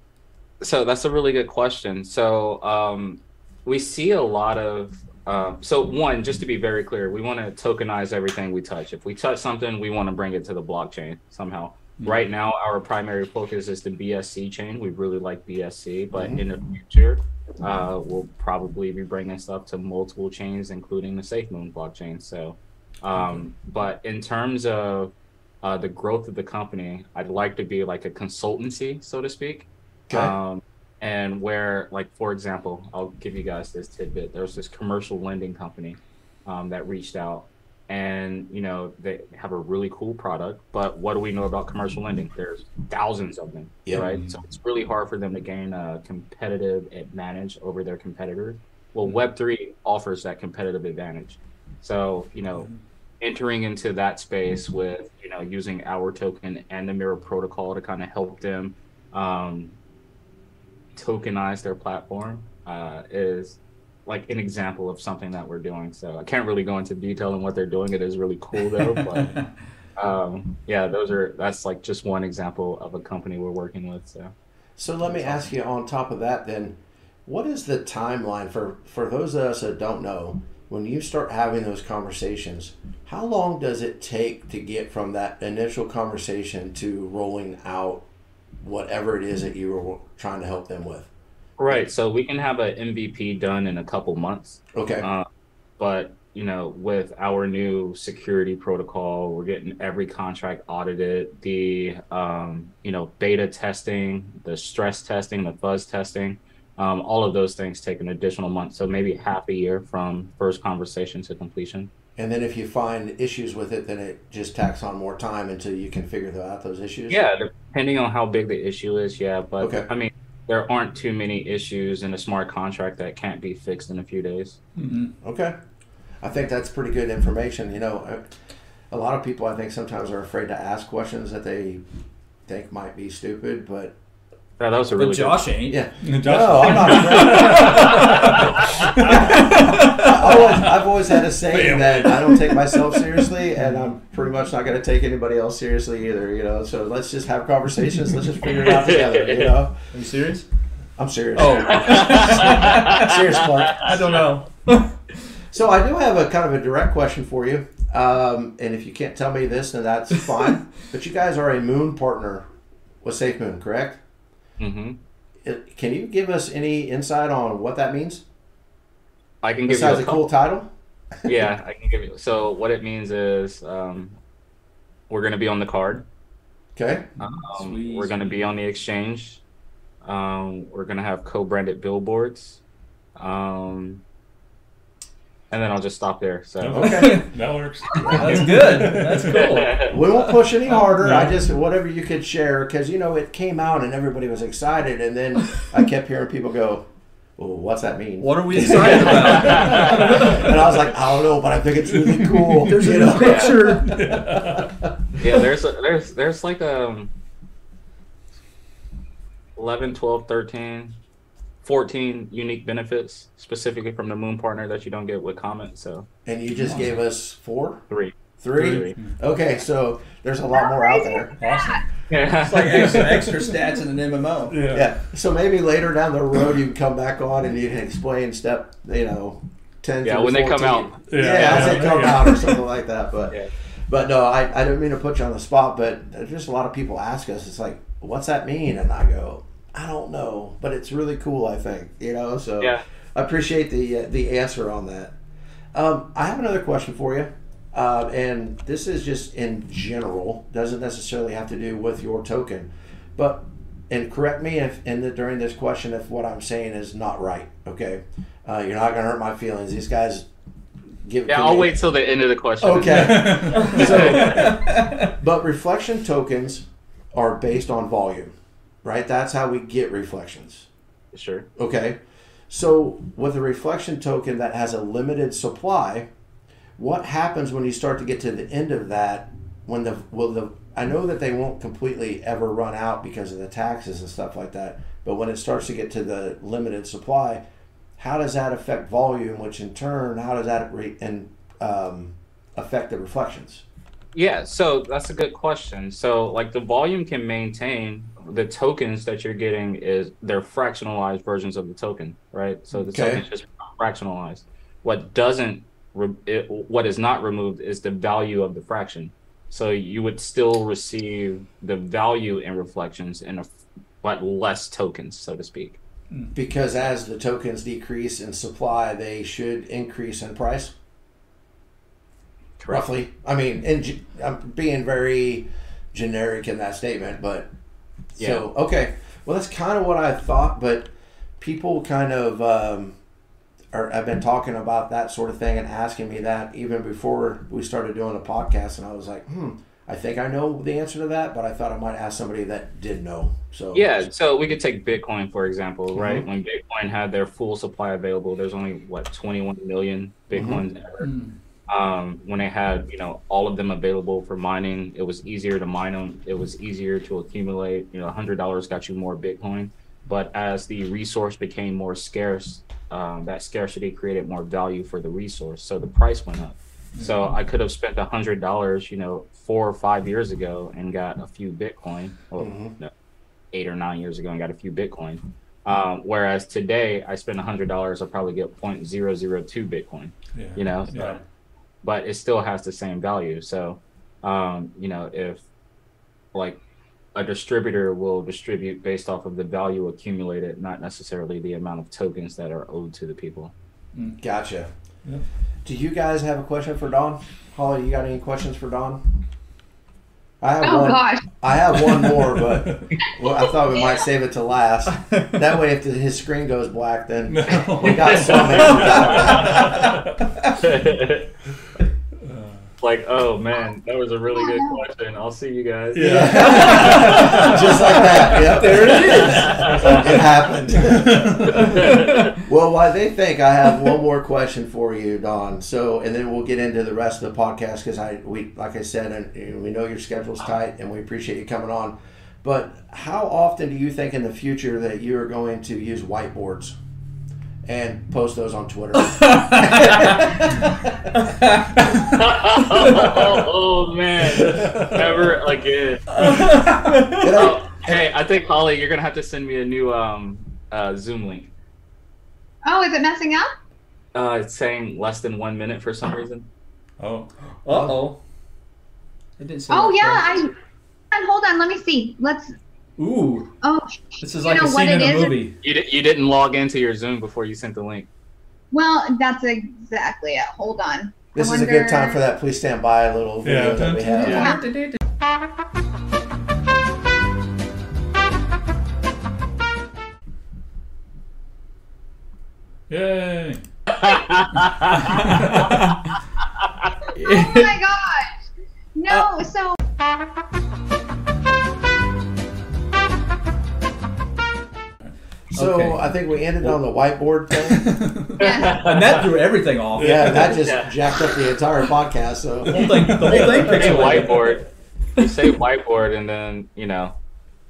So that's a really good question. So um, we see a lot of um, so one just to be very clear, we want to tokenize everything we touch. If we touch something, we want to bring it to the blockchain somehow. Right now, our primary focus is the BSC chain. We really like BSC, but in the future, uh, we'll probably be bringing stuff to multiple chains, including the SafeMoon blockchain. So, um, but in terms of uh, the growth of the company, I'd like to be like a consultancy, so to speak. Okay. Um, and where, like, for example, I'll give you guys this tidbit. There's this commercial lending company um, that reached out, and you know they have a really cool product. But what do we know about commercial lending? There's thousands of them, Yep. right? So it's really hard for them to gain a competitive advantage over their competitors. Well, Web three offers that competitive advantage. So you know, entering into that space with you know using our token and the mirror protocol to kind of help them um, tokenize their platform uh, is like an example of something that we're doing so i can't really go into detail on what they're doing it is really cool though but um, yeah those are that's like just one example of a company we're working with so So let me ask you on top of that then, what is the timeline for for those of us that don't know, when you start having those conversations, how long does it take to get from that initial conversation to rolling out whatever it is that you were trying to help them with? right so we can have an mvp done in a couple months Okay. Uh, but you know, with our new security protocol, we're getting every contract audited. The um, you know beta testing, the stress testing, the fuzz testing, um, all of those things take an additional month. So maybe half a year from first conversation to completion. And then if you find issues with it, then it just tacks on more time until you can figure tho- out those issues. Yeah, depending on how big the issue is. Yeah, but Okay. I mean, there aren't too many issues in a smart contract that can't be fixed in a few days. Mhm. Okay. I think that's pretty good information. You know, uh, a lot of people I think sometimes are afraid to ask questions that they think might be stupid, but Yeah, that was a But really good- Josh ain't. yeah. Josh, No, I'm not afraid. I always, I've always had a Bam. saying that I don't take myself seriously, and I'm pretty much not going to take anybody else seriously either. You know, so let's just have conversations. Let's just figure it out together. You know, Are you serious? I'm serious. Oh, serious, Clark. I don't know. So I do have a kind of a direct question for you, um, and if you can't tell me this, then that's fine. but you guys are a Moon partner with Safe Moon, correct? Mhm. It, can you give us any insight on what that means I can give you besides a a couple. cool title? yeah, I can give you. So what it means is um, we're going to be on the card. Okay, Um, Sweet. we're going to be on the exchange. Um, we're going to have co-branded billboards. Um, and then I'll just stop there. So okay. That works. That's good. That's cool. we won't push any harder. I No. just whatever you could share because you know it came out and everybody was excited, and then I kept hearing people go, "Well, what's that mean?" What are we excited about? and I was like, "I don't know, but I think it's really cool." you know? yeah, there's a, there's there's like um 11, 12, 13, 14 unique benefits specifically from the Moon partner that you don't get with Comet. So And you just gave us four. three. Three? Three. Okay, so there's a lot more out there. Awesome. Yeah. extra stats in an MMO. Yeah. So maybe later down the road you can come back on and you can explain step, you know, ten. Yeah, through when they come 14. out. Yeah, I said come out or something like that. But Yeah. but no, I, I don't mean to put you on the spot, but there's just a lot of people ask us, it's like, what's that mean? And I go, I don't know, but it's really cool. I think you know. So Yeah. I appreciate the uh, the answer on that. Um, I have another question for you, uh, and this is just in general, doesn't necessarily have to do with your token, but and correct me if in the, during this question if what I'm saying is not right. Okay, uh, you're not gonna hurt my feelings. These guys give. Yeah, I'll wait till the end of the question. Okay. so But reflection tokens are based on volume, right? That's how we get reflections. Sure. Okay. So with a reflection token that has a limited supply, what happens when you start to get to the end of that? When the will the I know that they won't completely ever run out because of the taxes and stuff like that. But when it starts to get to the limited supply, how does that affect volume? Which in turn, how does that re- and um, affect the reflections? Yeah, so that's a good question. So like the volume can maintain the tokens that you're getting is they're fractionalized versions of the token, right? So the Okay. token's just fractionalized. What doesn't re- it, what is not removed is the value of the fraction. So you would still receive the value in reflections in a f- but less tokens, so to speak. Because as the tokens decrease in supply, they should increase in price. roughly. I mean, in, ge- I'm being very generic in that statement, but so okay. Well, that's kind of what I thought, but people kind of um, are, have been talking about that sort of thing and asking me that even before we started doing the podcast, and I was like, hmm, I think I know the answer to that, but I thought I might ask somebody that did know. So Yeah, so we could take Bitcoin for example, right? When Bitcoin had their full supply available, there's only what 21 million Bitcoins ever. Um, when they had, you know, all of them available for mining, it was easier to mine them. It was easier to accumulate. You know, $100 got you more Bitcoin, but as the resource became more scarce, um, that scarcity created more value for the resource, so the price went up. So I could have spent a hundred dollars, you know, four or five years ago and got a few Bitcoin, or Mhm. no, eight or nine years ago and got a few Bitcoin. Um, whereas today I spend a hundred dollars, I'll probably get 0.002 Bitcoin, Yeah. you know, Yeah. but it still has the same value. So, um, you know, if like a distributor will distribute based off of the value accumulated, not necessarily the amount of tokens that are owed to the people. gotcha. Yeah. Do you guys have a question for Don? Holly, you got any questions for Don? I have Oh one. gosh. I have one more, but well, I thought we might save it to last. That way, if his screen goes black, then No. we got something. like, oh man, that was a really good question. I'll see you guys. Yeah. Just like that. Yep. There it is. it happened. Yeah. well, while they think, I have one more question for you, Don. So, and then we'll get into the rest of the podcast because I, we, like I said, and, and we know your schedule's tight, and we appreciate you coming on. But how often do you think in the future that you are going to use whiteboards and post those on Twitter? oh, man, never again. You know, Oh, hey, I think Holly, you're gonna have to send me a new um, uh, Zoom link. Oh, is it messing up? Uh, it's saying less than one minute for some reason. Oh. Uh oh. It didn't say. Oh that yeah, correct. I. and Hold on, let me see. Let's. Ooh, Oh, this is You like know a what scene in it a is? movie. You di- you didn't log into your Zoom before you sent the link. well, that's exactly it. Hold on. this is a good time for that. Please stand by little video Yeah. that we have. Yeah. Yay. Oh my gosh! Uh, No, so. So Okay. I think we ended on the whiteboard thing. Yeah. and that threw everything off. yeah, that just Yeah. jacked up the entire podcast. So The whole thing, the whole thing Say pixelated. whiteboard. You say whiteboard, and then you know,